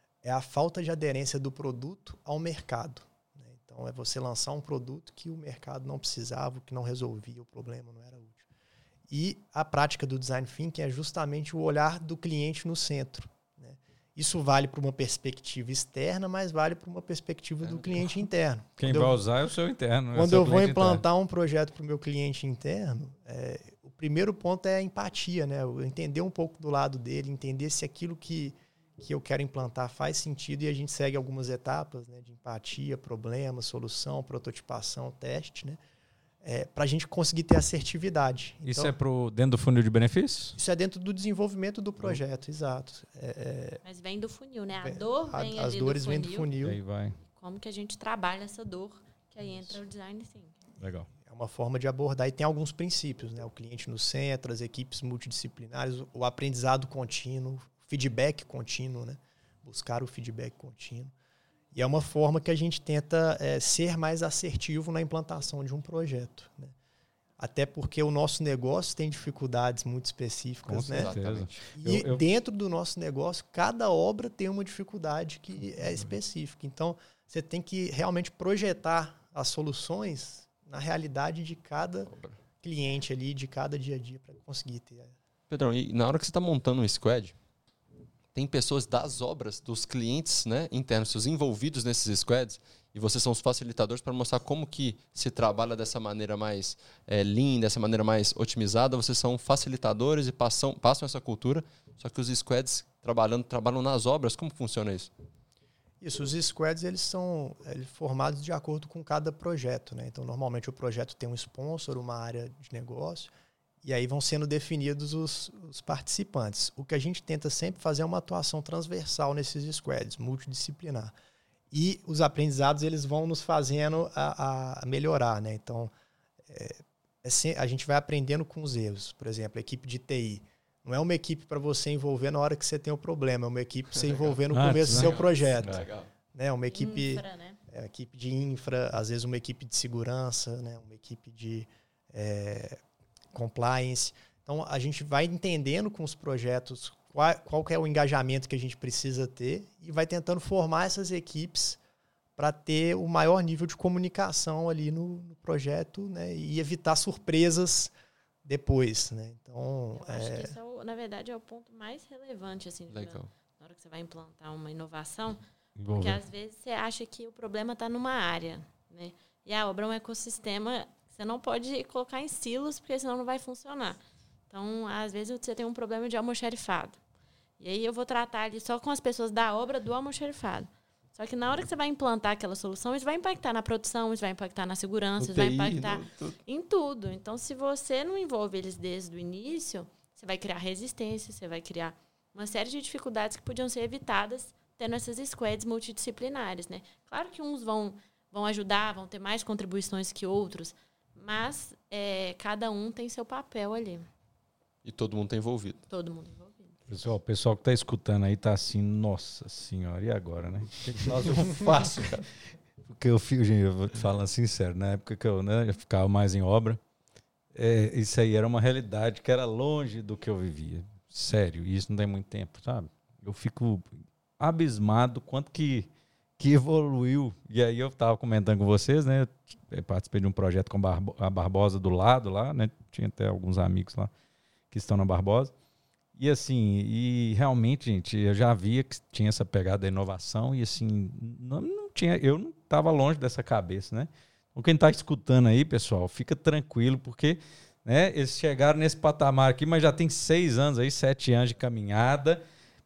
é a falta de aderência do produto ao mercado. né? Então é você lançar um produto que o mercado não precisava, que não resolvia o problema, não era útil. E a prática do design thinking é justamente o olhar do cliente no centro. Né? Isso vale para uma perspectiva externa, mas vale para uma perspectiva do cliente interno. Quem Quando eu- vai usar é o seu interno. é o quando seu eu vou cliente interno. implantar um projeto para o meu cliente interno, é, o primeiro ponto é a empatia, né? Eu entender um pouco do lado dele, entender se aquilo que, que eu quero implantar faz sentido e a gente segue algumas etapas né? de empatia, problema, solução, prototipação, teste, né? Para a gente conseguir ter assertividade. Isso Então, é pro, dentro do funil de benefícios? isso é dentro do desenvolvimento do projeto, exato. É, Mas vem do funil, né? A Vem- dor a- vem as ali dores do vêm do funil. Aí vai. Como que a gente trabalha essa dor, que aí entra o design thinking. Legal. É uma forma de abordar e tem alguns princípios, né? O cliente no centro, as equipes multidisciplinares, o aprendizado contínuo, feedback contínuo, né? Buscar o feedback contínuo. E é uma forma que a gente tenta é, ser mais assertivo na implantação de um projeto. Né? Até porque o nosso negócio tem dificuldades muito específicas, Com né? Exatamente. E Eu- eu- dentro do nosso negócio, cada obra tem uma dificuldade que é específica. Então, você tem que realmente projetar as soluções na realidade de cada cliente ali, de cada dia a dia, para conseguir ter. Pedrão, e na hora que você está montando um squad, tem pessoas das obras, dos clientes né, internos, seus envolvidos nesses squads, e vocês são os facilitadores para mostrar como que se trabalha dessa maneira mais é, lean, dessa maneira mais otimizada. Vocês são facilitadores e passam, passam essa cultura, só que os squads trabalhando, trabalham nas obras. Como funciona isso? Isso, os squads eles são eles formados de acordo com cada projeto, né? Então, normalmente o projeto tem um sponsor, uma área de negócio, e aí vão sendo definidos os, os participantes. O que a gente tenta sempre fazer é uma atuação transversal nesses squads, multidisciplinar. E os aprendizados eles vão nos fazendo a, a melhorar, né? Então, é, é a gente vai aprendendo com os erros. Por exemplo, a equipe de TI. Não é uma equipe para você envolver na hora que você tem o problema, é uma equipe para você envolver no Antes, começo do seu projeto Legal. né? Uma equipe, Infra, né? é, equipe de infra, às vezes uma equipe de segurança, né? Uma equipe de é, compliance. Então a gente vai entendendo com os projetos qual, qual é o engajamento que a gente precisa ter e vai tentando formar essas equipes para ter o maior nível de comunicação ali no, no projeto, né? E evitar surpresas depois, né? Então, Eu acho é, que esse, é o, na verdade, é o ponto mais relevante, assim, Legal. na hora que você vai implantar uma inovação, porque às vezes você acha que o problema está numa área, né? E a obra é um ecossistema, você não pode colocar em silos, porque senão não vai funcionar. Então, às vezes você tem um problema de almoxarifado. E aí eu vou tratar ali só com as pessoas da obra do almoxarifado. Só que na hora que você vai implantar aquela solução, isso vai impactar na produção, isso vai impactar na segurança, isso vai impactar tudo. em tudo. Então, se você não envolve eles desde o início, você vai criar resistência, você vai criar uma série de dificuldades que podiam ser evitadas tendo essas squads multidisciplinares, né? Claro que uns vão, vão ajudar, vão ter mais contribuições que outros, mas é, cada um tem seu papel ali, E todo mundo está envolvido. todo mundo envolvido. Pessoal, o pessoal que tá escutando aí tá assim, nossa senhora, e agora, né? O que, que nós eu faço, cara? Porque eu fico, gente, eu vou te falando sincero, na época que eu, né, eu ficava mais em obra, é, isso aí era uma realidade que era longe do que eu vivia. Sério, e isso não tem muito tempo, sabe? Eu fico abismado quanto que, que evoluiu. E aí eu tava comentando com vocês, né? Eu participei de um projeto com a Barbosa do lado lá, né? Tinha até alguns amigos lá que estão na Barbosa. E assim, e realmente, gente, eu já via que tinha essa pegada da inovação e assim, não, não tinha, eu não estava longe dessa cabeça, né? Então, quem está escutando aí, pessoal, fica tranquilo, porque né, eles chegaram nesse patamar aqui, mas já tem seis anos aí, sete anos de caminhada.